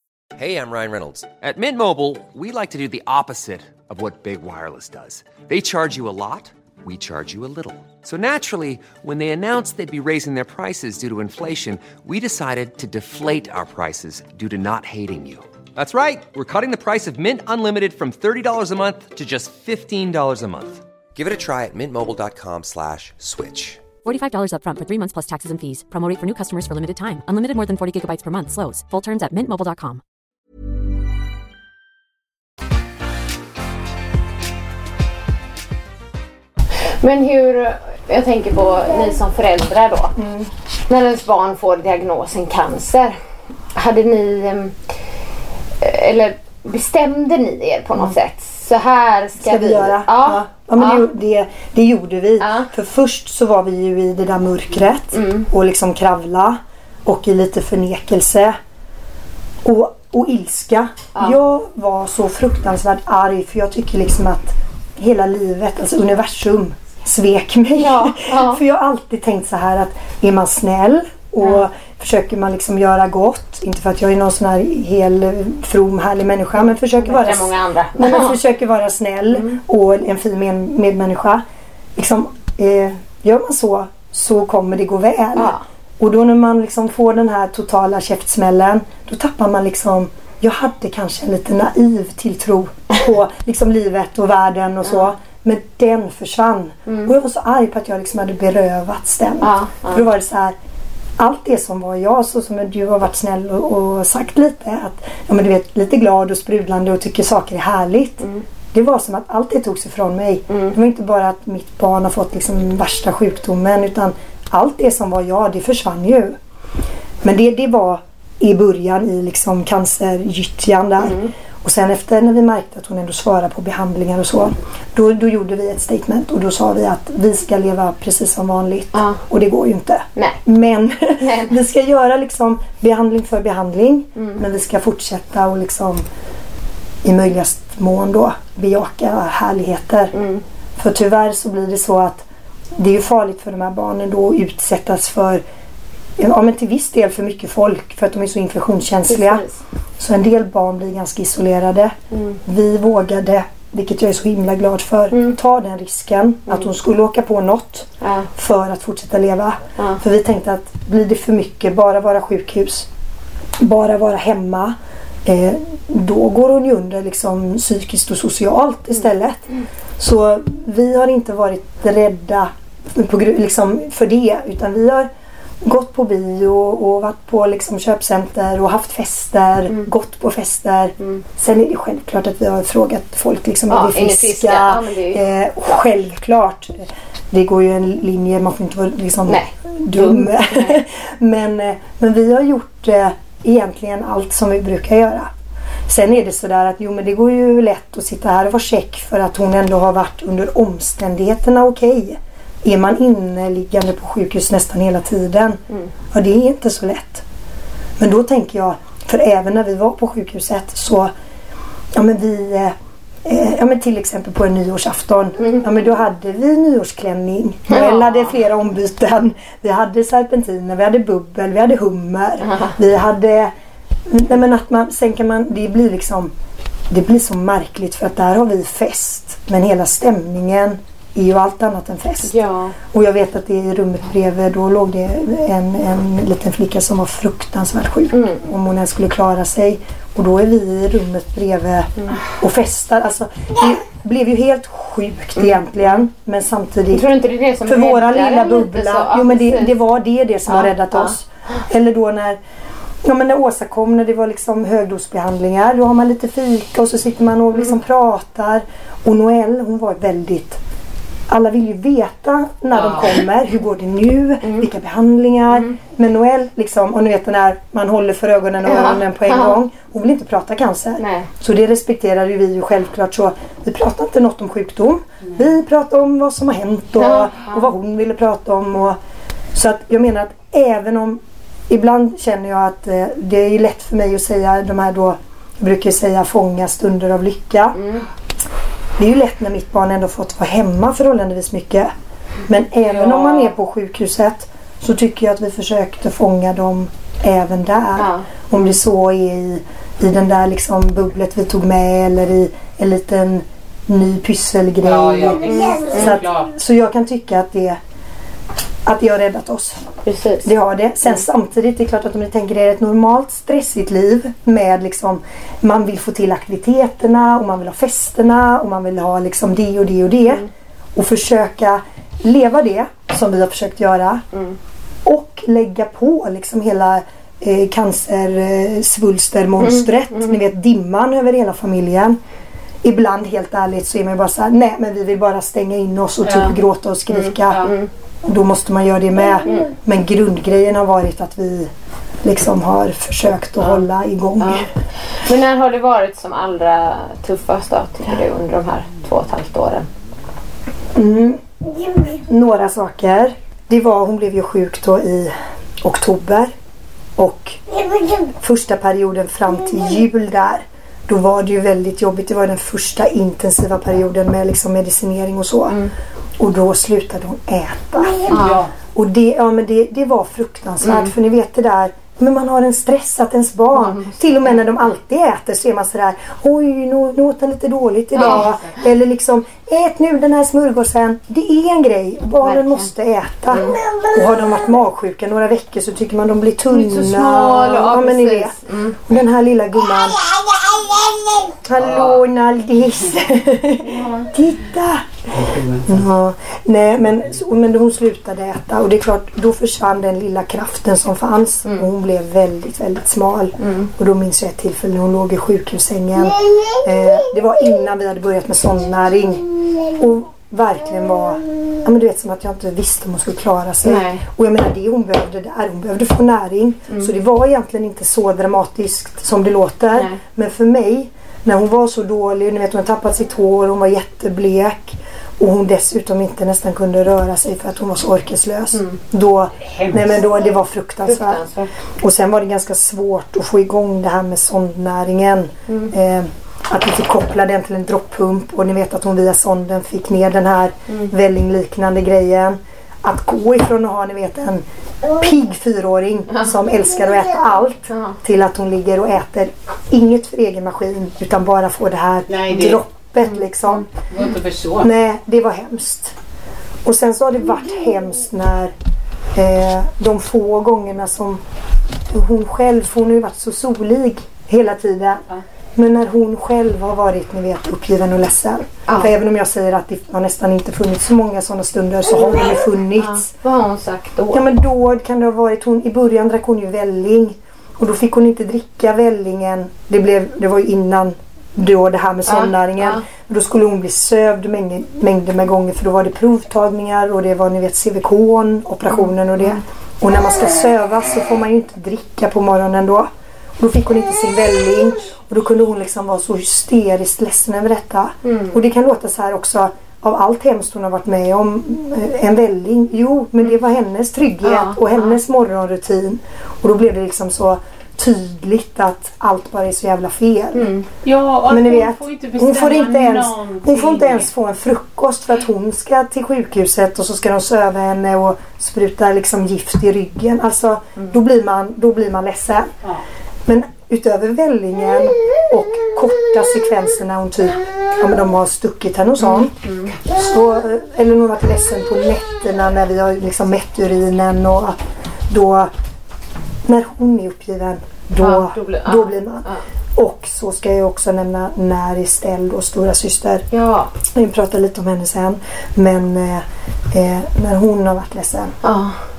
Hey, I'm Ryan Reynolds. At Mint Mobile, we like to do the opposite of what Big Wireless does. They charge you a lot, we charge you a little. So naturally, when they announced they'd be raising their prices due to inflation, we decided to deflate our prices due to not hating you. That's right. We're cutting the price of Mint Unlimited from $30 a month to just $15 a month. Give it a try at mintmobile.com slash switch. $45 upfront for three months plus taxes and fees. Promo rate for new customers for limited time. Unlimited more than 40 gigabytes per month. Slows. Full terms at mintmobile.com. Men hur, jag tänker på ni som föräldrar då. När ens barn får diagnosen cancer. Hade ni, eller bestämde ni er på något sätt? Så här ska, ska vi göra. Ja. Ja. Ja, men Ja. Det, det, gjorde vi. För först så var vi ju i det där mörkret Mm. och liksom kravla och i lite förnekelse. Och, och ilska. Jag var så fruktansvärt arg för jag tycker liksom att hela livet, alltså universum svek mig. Ja, ja. för jag har alltid tänkt så här att är man snäll och försöker man liksom göra gott, inte för att jag är någon sån här hel from härlig människa men försöker vara många andra. Nej, men försöker vara snäll och en fin med, medmänniska. Liksom, eh, gör man så så kommer det gå väl. Ja. Och då när man liksom får den här totala käftsmällen då tappar man liksom jag hade kanske en lite naiv tilltro på liksom livet och världen och så. Men den försvann. Och jag var så arg på att jag liksom hade berövats den. Ja, ja. För då var det så här allt det som var jag, så som du har varit snäll och, och sagt lite att ja, men du vet, lite glad och sprudlande och tycker saker är härligt. Det var som att allt det togs ifrån mig. Det var inte bara att mitt barn har fått liksom värsta sjukdomen utan allt det som var jag, det försvann ju. Men det, det var i början i liksom cancergyttjan där. Och sen efter när vi märkte att hon ändå svarade på behandlingar och så. Då, då gjorde vi ett statement och då sa vi att vi ska leva precis som vanligt. Ja. Och det går ju inte. Nej. Men vi ska göra liksom behandling för behandling. Mm. Men vi ska fortsätta och liksom i möjligast mån då bejaka härligheter. Mm. För tyvärr så blir det så att det är ju farligt för de här barnen då att utsättas för Ja men till viss del för mycket folk för att de är så infektionskänsliga. Precis. Så en del barn blir ganska isolerade. Mm. Vi vågade, vilket jag är så himla glad för, ta den risken att hon skulle åka på något Ja. för att fortsätta leva. Ja. För vi tänkte att blir det för mycket, bara vara sjukhus, bara vara hemma, eh, då går hon ju under liksom, psykiskt och socialt istället. Så vi har inte varit rädda på, liksom, för det utan vi har gått på bio och varit på liksom, köpcenter och haft fester, gått på fester. Sen är det självklart att vi har frågat folk liksom, Ja, är vi friska? Ja, är eh, självklart. Det går ju en linje, man får inte vara liksom Nej. dum. Nej. men, eh, men vi har gjort eh, egentligen allt som vi brukar göra. Sen är det sådär att jo men det går ju lätt att sitta här och vara check för att hon ändå har varit under omständigheterna okej. Är man inneliggande på sjukhus nästan hela tiden, ja det är inte så lätt. Men då tänker jag, för även när vi var på sjukhuset så, ja men vi eh, ja men till exempel på en nyårsafton. Ja men då hade vi nyårsklänning. Noel hade flera ombyten. Vi hade serpentiner, vi hade bubbel, vi hade hummer. Vi hade... Nej men att man, sen kan man, det blir liksom... Det blir så märkligt för att där har vi fest. Men hela stämningen är ju allt annat än fest. Ja. Och jag vet att det i rummet bredvid då låg det en, en liten flicka som var fruktansvärt sjuk. Om hon ens skulle klara sig. Och då är vi i rummet bredvid och festar. Alltså, det blev ju helt sjukt egentligen. Men samtidigt. Tror inte det är det som För räddar lilla bubbla. så. Jo men det, det var det, det som har Ja, räddat ja. oss. Eller då när Ja men när Åsa kom när det var liksom högdosbehandlingar. Då har man lite fika och så sitter man och liksom pratar. Och Noelle hon var väldigt alla vill ju veta när de kommer. Hur går det nu? Vilka behandlingar? Men Noelle liksom, och ni vet den här man håller för ögonen och Ja. öronen på en Ja. gång. Hon vill inte prata cancer. Nej. Så det respekterar ju vi ju självklart. Så vi pratar inte något om sjukdom. Vi pratar om vad som har hänt och, Ja. och vad hon ville prata om. Och, så att jag menar att även om Ibland känner jag att eh, det är lätt för mig att säga de här då jag brukar säga fånga stunder av lycka. Det är ju lätt när mitt barn ändå fått vara hemma förhållandevis mycket. Men även om man är på sjukhuset så tycker jag att vi försökte fånga dem även där. Ja. Om det så är i, i den där liksom bubblet vi tog med eller i en liten ny pysselgrej. Ja, ja, så, att, så jag kan tycka att det, att det har räddat oss. Precis. Det har det. Sen samtidigt, det är klart att om ni tänker er ett normalt stressigt liv med liksom man vill få till aktiviteterna och man vill ha festerna och man vill ha liksom det och det och det. Och försöka leva det som vi har försökt göra. Och lägga på liksom hela eh, cancersvulstermonstret. Ni vet dimman över hela familjen. Ibland helt ärligt så är man bara så här, nej men vi vill bara stänga in oss och typ Ja. gråta och skrika. Och då måste man göra det med. Men grundgrejen har varit att vi liksom har försökt att hålla igång. Ja. Men när har det varit som allra tuffast då, tycker du, under de här två och ett halvt åren? Mm. Några saker. Det var, hon blev ju sjuk då i oktober. Och första perioden fram till jul där. Då var det ju väldigt jobbigt. Det var den första intensiva perioden med liksom medicinering och så. Och då slutade hon äta. Ja. Och det, ja, men det, det var fruktansvärt. För ni vet det där. Men man har en stress att ens barn, till och med när de alltid äter så är man sådär Oj, nu, nu åt han lite dåligt idag. Eller liksom Ät nu den här smörgåsen. Det är en grej. Barnen måste äta. Och har de varit magsjuka några veckor så tycker man de blir tunna. så smal och- ja, men ni vet. Och den här lilla gumman. Hallå Naldis. Titta. Ja, nej men, så- men hon slutade äta och det är klart då försvann den lilla kraften som fanns och hon blev väldigt väldigt smal. Och då minns jag ett tillfälle när hon låg i sjukhussängen. Eh, det var innan vi hade börjat med sondnäring. Och verkligen var, ja men du vet som att jag inte visste om hon skulle klara sig. Nej. Och jag menar det hon behövde där, hon behövde få näring. Så det var egentligen inte så dramatiskt som det låter. Nej. Men för mig, när hon var så dålig, ni vet hon hade tappat sitt hår, hon var jätteblek. Och hon dessutom inte nästan kunde röra sig för att hon var så orkeslös. Då, nej men då, det var fruktansvärt. Fruktansvärt. Och sen var det ganska svårt att få igång det här med sondnäringen. Eh, att vi fick koppla den till en droppump och ni vet att hon via sonden fick ner den här vällingliknande grejen. Att gå ifrån att ha ni vet en pigg fyraåring som älskar att äta allt till att hon ligger och äter inget för egen maskin utan bara får det här Nej, det- droppet liksom. Det var inte för så. Nej, det var hemskt. Och sen så har det varit hemskt när eh, de få gångerna som hon själv, för hon har ju varit så solig hela tiden. Men när hon själv har varit ni vet, uppgiven och ledsen. Ja. För även om jag säger att det har nästan inte funnits så många sådana stunder så har det ju funnits. Vad har hon sagt då? Ja men då kan det ha varit hon, i början drack hon ju välling. Och då fick hon inte dricka vällingen. Det, blev, det var ju innan då det här med sondnäringen. ja. Då skulle hon bli sövd mängder, mängder med gånger för då var det provtagningar och det var ni vet CVK, operationen och det. Och när man ska sövas så får man ju inte dricka på morgonen då. Då fick hon inte sin välling och då kunde hon liksom vara så hysteriskt ledsen över detta. Och det kan låta så här också av allt hemskt hon har varit med om. eh, En välling, jo men det var hennes trygghet Ja, och hennes morgonrutin. Och då blev det liksom så tydligt att allt bara är så jävla fel. Ja, och Men ni hon vet, får inte bestämma hon får inte, ens, hon får inte ens få en frukost för att hon ska till sjukhuset och så ska de söva henne och spruta liksom gift i ryggen. Alltså då, blir man, då blir man ledsen. Ja. Men utöver vällingen och korta sekvenser när hon typ, ja men de har stuckit henne och sånt. Så, eller hon har varit ledsen på nätterna när vi har liksom mätt urinen och då, när hon är uppgiven, då, Ja, då blir- då blir man. ja. Och så ska jag också nämna Nari Stell och stora syster. Ja. Vi pratar lite om henne sen. Men eh, eh, när hon har varit ledsen. Ja.